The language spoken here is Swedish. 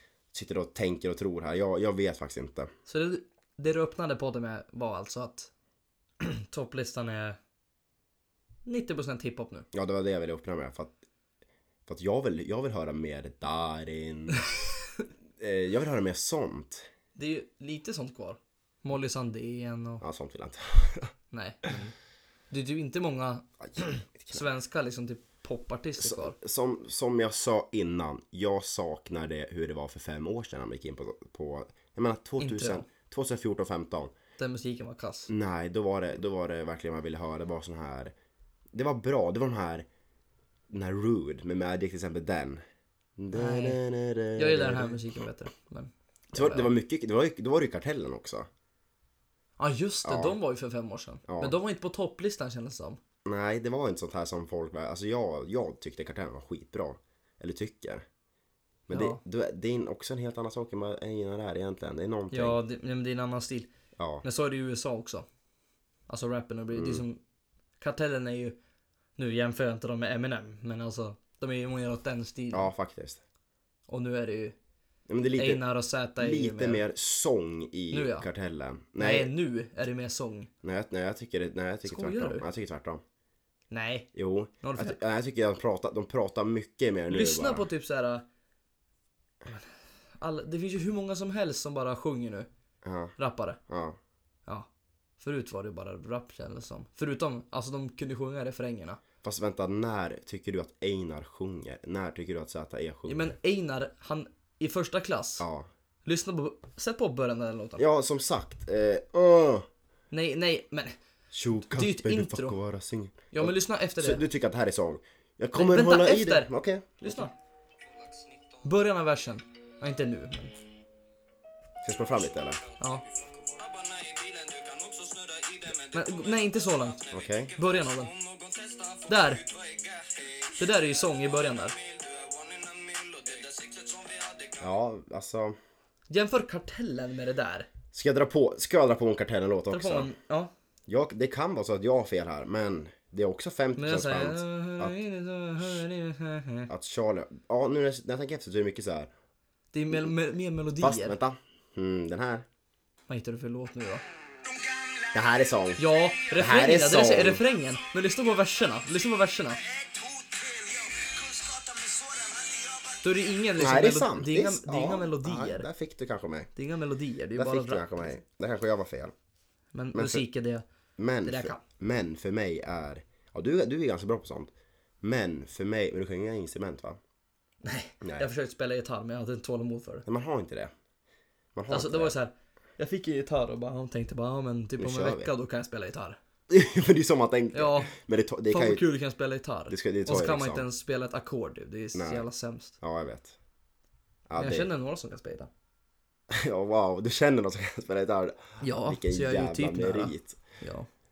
sitter och tänker och tror här. Jag, jag vet faktiskt inte. Så det, det du öppnade podden med var alltså att topplistan är 90% hiphop nu. Ja, det var det jag ville öppna med. För att, för att jag, vill, jag vill höra mer Darin. Eh, jag vill höra mer sånt. Det är ju lite sånt kvar. Molly Sandén och... Ja, sånt vill jag inte. Nej. men Det är ju inte många Aj, svenska liksom typ popartister kvar. som, som jag sa innan, jag saknar det hur det var för fem år sedan när man gick in på, på jag menar 2000, Inte 2014, 15 Den musiken var kass. Nej, då var, det, då var det verkligen man ville höra. Det var sån här, det var bra, det var den här, den här Rude med Magic till exempel, den. Mm, Jag gillar den här musiken bättre. Men... Det var, det var mycket, det var, ju- då var det ju Kartellen också. Ja just det, de var ju för fem år sedan. Men de var inte på topplistan kändes det som. Nej, det var inte sånt här som folk, var- alltså jag, jag tyckte Kartellen var skitbra. Eller tycker. Men Ja. det, då- det är också en helt annan sak än vad jag gillar där egentligen. Det är någonting. Ja, det, men det är en annan stil. ja. Men så är det i USA också. Alltså rappen och Mm. blir, det är som Kartellen är ju Nu jämför jag inte dem med Eminem men alltså De är ju mer åt den stilen Ja, faktiskt. Och nu är det ju Ja, Men det är lite, Einar och Z är ju lite mer sång i Nu, ja. Kartellen. Nej. Nej, nu är det mer sång nej, jag- nej, jag tycker, det- nej, jag tycker Skojar tvärtom. du? Nej, Jag tycker tvärtom. Nej Jo. Nu har du Jag, ty- fel. nej, jag tycker att de pratar, de pratar mycket mer nu Lyssna bara. på typ såhär alla, Det finns ju hur många som helst som bara sjunger nu Ja, Rappare ja. Ja Förut var det ju bara rap kändes som Förutom, alltså de kunde sjunga refrängerna Fast vänta, när tycker du att Einar sjunger? När tycker du att Z.E. sjunger? ja, Men Einar, han i första klass Ja. Lyssna på, sätt på början av den låten Ja, som sagt. Eh, uh. Nej, nej, men Tjokas Det är ett baby intro. fuck och vara sing. Ja men lyssna efter Så det. du tycker att det här är sång? Jag kommer vänta, hålla i efter. det. Okej. Lyssna. Början av versen. Ja, inte nu men. Ska jag spela fram lite eller? Ja. Grabbarna i bilen, du kan också snurra i den men Men, nej, inte så långt. Okej. Början av den. om någon testar får Där. vad är gahej? Det där är ju sång i början där. Mil, du är one in a mil och det där sexet som vi hade kan Ja, alltså. Jämför Kartellen med det där. Ska jag dra på, ska jag dra på en Kartellen-låt Dra på också? en- Ja. Jag, det kan vara så att jag har fel här, men det är också 50% Men jag säger... chans att Charlie... Ja, nu när jag, när jag tänker efter så är det mycket så här. Det är mel mel mer Fast melodier. vänta. Mm, den här. Vad hittar du för låt nu då? Det här är sång. Ja, här är refrängen. Det där sång. är refrängen. Men lyssna på verserna. Lyssna på verserna. Då är det ingen det liksom... här är melo- sant. Det är inga, s- det är inga ja, melodier. nej, där fick du kanske mig. Det är inga melodier. Det är ju Där bara fick du kanske rap. mig. Där kanske jag var fel. Men, för- musik är det. Men, Det där för, kan. men för mig är... Ja, du, du är ganska bra på sånt. Men för mig... Men du sjunger inga instrument va? Nej. Nej. Jag försökte spela gitarr men jag hade inte tålamod för det. Nej, man har inte det. Man har Alltså inte det var ju så här. Jag fick en gitarr och bara, hon tänkte bara, ja men typ om en kör vi. vecka då kan jag spela gitarr. det. för det är som man tänker. Ja. Men det, to- det Fan kan ju... vad kul du kan spela gitarr. Det ska- det tar och så ju kan man liksom- inte ens spela ett ackord du. det är så Nej. jävla sämst. Ja, jag vet. Ja, Men jag det, känner några som kan spela gitarr. ja, wow, du känner någon som kan spela gitarr. Ja, Vilken så jag är jävla ju typ nära. merit. Ja.